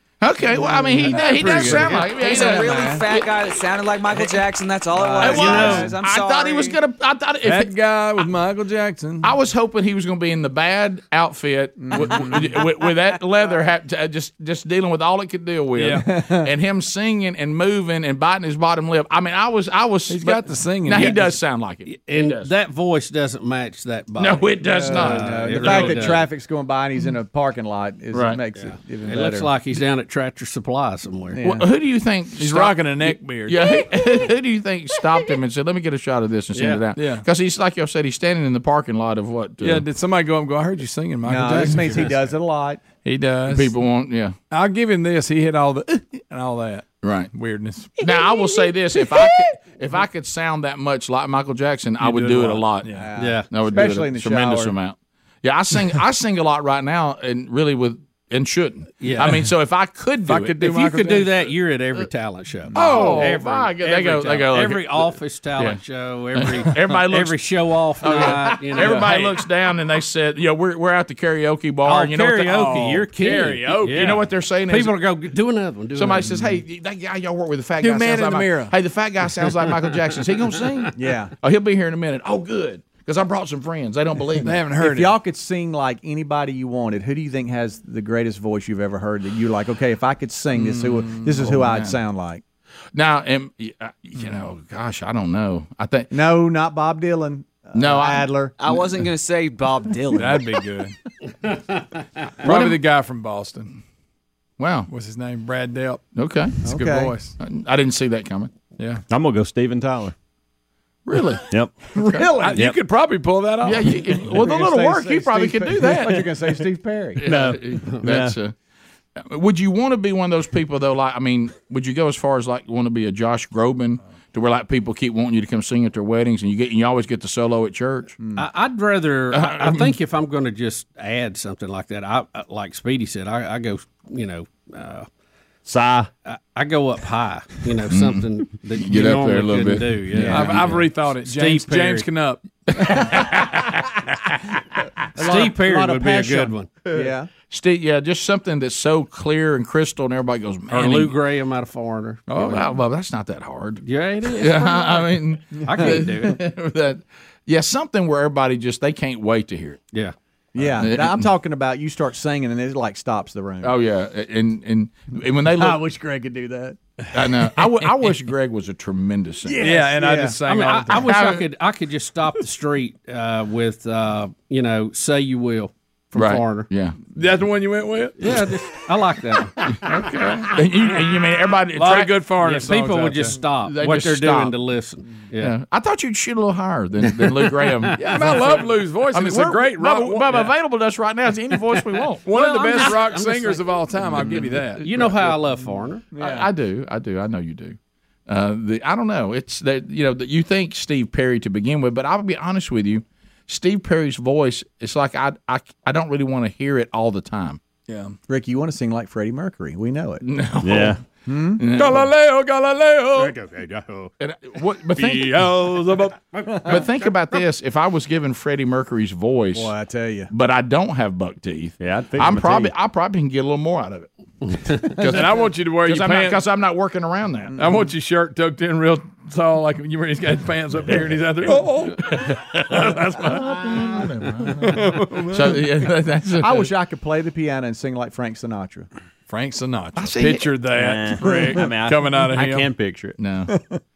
Okay, well, I mean, he, That's he does pretty sound good. like he He's does. a really fat guy that sounded like Michael Jackson. That's all it Uh, was. It was. guys. I'm I sorry. thought he was gonna. I thought if That guy was Michael Jackson. I was hoping he was gonna be in the bad outfit Mm-hmm. with, with, with that leather hat, to- just just dealing with all it could deal with, Yeah. and him singing and moving and biting his bottom lip. I mean, I was I was. He's got the singing. Now he Yeah. does sound like it. and that voice doesn't match that body. No, it does not. Uh, the it fact really that does. traffic's going by and he's in a parking lot is Right. makes it even It better. looks like he's down at Tractor Supply somewhere. Well, who do you think? He's rocking a neck beard. Yeah. Who, who do you think stopped him and said, "Let me get a shot of this and send Yeah, it out"? yeah. Because he's like y'all said, he's standing in the parking lot of what? uh, Yeah, did somebody go up and go, I heard you singing Michael No, Jackson? this means he Yes. does it a lot. He does. People want, yeah. I'll give him this. He hit all the and all that right weirdness. Now I will say this: if I could, if I could sound that much like Michael Jackson, I You'd would do it a lot. Yeah. Yeah. I would do Especially it a in the tremendous shower. amount. Yeah, I sing I sing a lot right now, and really with and shouldn't. Yeah. I mean, so if I could do if it, you could do that, you're at every talent show. Oh, every, my God. They every, go- they talent- go like- every office talent Yeah. show. Every everybody looks, every show off Oh, night. yeah. you know. everybody Hey, looks down and they said, "You know, we're we're out the karaoke bar. Oh, and you know what they- karaoke, oh, you're kidding. Karaoke. Yeah. You know what they're saying? People is, go do another one. Do somebody another says, one." "Hey, that guy y'all work with, the fat Do guy, Man sounds in like the Mi- Mirror. Hey, the fat guy sounds like Michael Jackson. Is he gonna sing? Yeah. Oh, he'll be here in a minute. Oh, good, because I brought some friends. They don't believe me. If y'all could sing like anybody you wanted, who do you think has the greatest voice you've ever heard? That you're like, okay, if I could sing this, who this is who Oh, I'd man. sound like? Now, and uh, Mm. you know, gosh, I don't know. I think no, not Bob Dylan. uh, No, I, Adler. I wasn't going to say Bob Dylan. That'd be good. What am- Probably the guy from Boston. Wow. What's his name? Brad Delp. Okay, It's a good voice. I, I didn't see that coming. Yeah, I'm gonna go Steven Tyler. Really? Yep. I- you Yep. could probably pull that off. Yeah, you could- You with a could little say- work, say you probably Steve could Pe- do that. I thought you were going to say Steve Perry. Yeah, that's uh Would you want to be one of those people though? Like, I mean, would you go as far as like want to be a Josh Groban to where like people keep wanting you to come sing at their weddings and you get and you always get the solo at church? Hmm. I, I'd rather. Uh, I, I think if I'm going to just add something like that, I I- like Speedy said, I, I go, you know, uh, sigh. I, I go up high, you know, something that you Mm-hmm. up there normally a little couldn't bit. do. Yeah, Yeah. I've- I've rethought it. Steve James, Perry. James Canup. Steve Perry would be a good one. Yeah. Steve, yeah, just something that's so clear and crystal, and everybody goes, man. Or Lou he- Gray, I'm not a foreigner. Oh, wow, well, that's not that hard. Yeah, it is. Yeah, I mean, I can't do it. that. Yeah, something where everybody just they can't wait to hear it. Yeah. Yeah, Uh, it- now I'm talking about you start singing and it like stops the room. Oh yeah, and and, and when they look, I wish Greg could do that. I know. I, w- I wish Greg was a tremendous singer. I, mean, I, I wish I could. I could just stop the street uh, with, uh, you know, "Say You Will" from Right. Foreigner. Yeah. That's the one you went with. Yeah, just, I like that. okay. And you, and you mean everybody? A lot of track- good foreigner Yeah, songs people out would just there. stop what they're doing to listen. Yeah. I thought you'd shoot a little higher than, than Lou Graham. Yeah, I mean, I love Lou's voice. It's a we're- great rock- Bubba, Bubba yeah. available to us right now is any voice we want. One of the best rock singers of all time. I'll give you that. You know how I love Foreigner. I, I do. I do. I know you do. Uh, the I don't know. It's that you know that you think Steve Perry to begin with, but I'll be honest with you, Steve Perry's voice. It's like I I, I don't really want to hear it all the time. Yeah. Rick, you want to sing like Freddie Mercury? We know it. No. Yeah. Hmm? Galileo, Galileo. And I- what, but, think, Beelzebub. but think about this: if I was given Freddie Mercury's voice, Boy, I tell you. but I don't have buck teeth, yeah, I'd I'm probably I probably can get a little more out of it. And I want you to wear your Because I'm, not- pants. 'cause I'm not working around that. I want your shirt tucked in real tall, like you were. He's got his pants up here and he's out there. Oh, oh. that's my. So, yeah, that's- I wish I could play the piano and sing like Frank Sinatra. Frank Sinatra. I see Picture it. that, Nah. Rick, I mean, I- coming out of I him. can picture it. No.